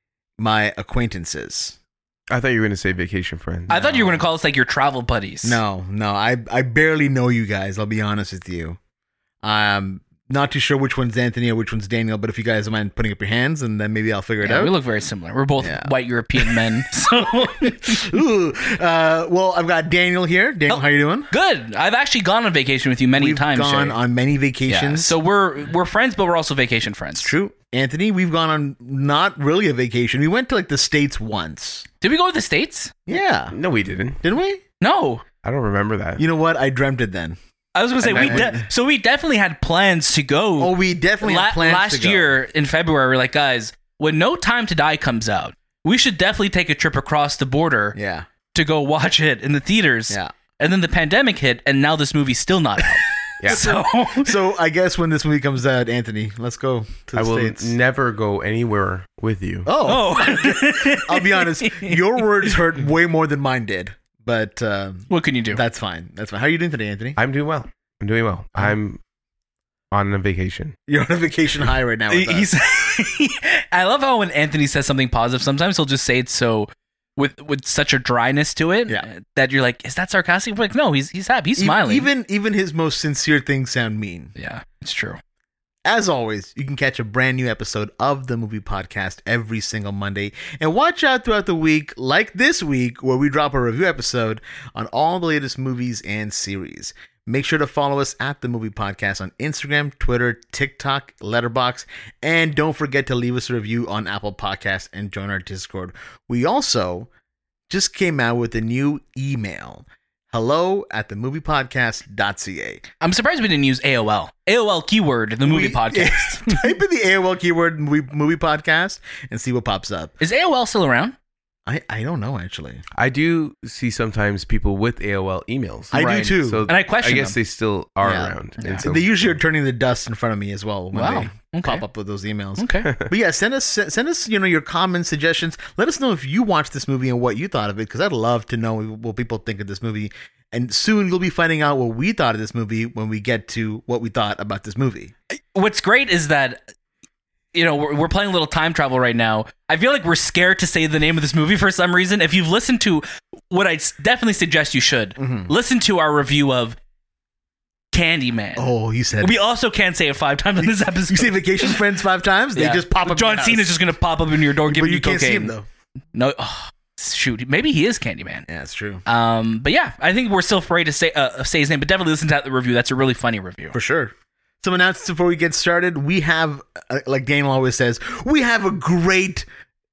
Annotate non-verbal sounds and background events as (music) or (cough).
my acquaintances. I thought you were gonna say vacation friends. I thought you were gonna call us like your travel buddies. No, no, I, I barely know you guys, I'll be honest with you. I'm not too sure which one's Anthony or which one's Daniel, but if you guys don't mind putting up your hands, and then maybe I'll figure it Yeah, out. we look very similar. We're both Yeah. (laughs) white European men. So Ooh, uh, well, I've got Daniel here. Daniel, Oh. how you doing? good. I've actually gone on vacation with you many We've times. gone Shay. on many Yeah, vacations. So we're we're friends, but we're also vacation friends. True. Anthony, we've gone on not really a vacation. We went to like the States once. Did we go to the states? Yeah. No, we didn't. Didn't we? No. I don't remember that. You know what? I dreamt it then. I was gonna say And we. then- De- so we definitely had plans to go. Oh, we definitely La- had plans last to go. year in February. We're like, guys, when No Time to Die comes out, we should definitely take a trip across the border Yeah. to go watch it in the theaters. (laughs) Yeah. And then the pandemic hit, and now this movie's still not (laughs) out. Yeah. So So I guess when this movie comes out, Anthony, let's go to the I will States. never go anywhere with you. oh, oh, (laughs) I'll be (laughs) honest. Your words hurt way more than mine did. But um, What can you do? that's fine. That's fine. How are you doing today, Anthony? I'm doing well. I'm doing well. Oh. I'm on a vacation. You're on a vacation high right now. With us. He's. (laughs) I love how when Anthony says something positive, sometimes he'll just say it so with with such a dryness to it Yeah. that you're like, is that sarcastic? We're like, no, he's he's happy, he's E- smiling. Even even his most sincere things sound mean. yeah, it's true. As always, you can catch a brand new episode of the Movie Podcast every single Monday. And watch out throughout the week, like this week, where we drop a review episode on all the latest movies and series. Make sure to follow us at the Movie Podcast on Instagram, Twitter, TikTok, Letterbox, and don't forget to leave us a review on Apple Podcasts and join our Discord. We also just came out with a new email. Hello at the moviepodcast.ca. I'm surprised we didn't use AOL. AOL keyword in the movie We- podcast. (laughs) type in the AOL keyword movie, movie podcast and see what pops up. Is AOL still around? I, I don't know actually. I do see sometimes people with AOL emails. I Right. do too. So And I question I guess them. they still are Yeah. around. Yeah. And so- they usually are turning the dust in front of me as well when Wow. they Okay. pop up with those emails. Okay. But yeah, send us send us you know your comments, suggestions. Let us know if you watched this movie and what you thought of it because I'd love to know what people think of this movie. And soon you'll be finding out what we thought of this movie when we get to what we thought about this movie. What's great is that you know we're, we're playing a little time travel right now. I feel like we're scared to say the name of this movie for some reason. If you've listened to what I definitely suggest you should Mm. listen to our review of Candyman. Oh, you said We also can't say it five times on this episode. you say vacation friends five times. They Yeah. just pop up. John your Cena's house. just gonna pop up in your door but giving you you, can't cocaine. see him though. No, oh, shoot, maybe he is Candyman. Yeah, it's true Um, but yeah, I think we're still afraid to say uh, say his name. But definitely listen to that review. That's a really funny review. for sure. Some announcements before we get started. We have, uh, like Daniel always says, we have a great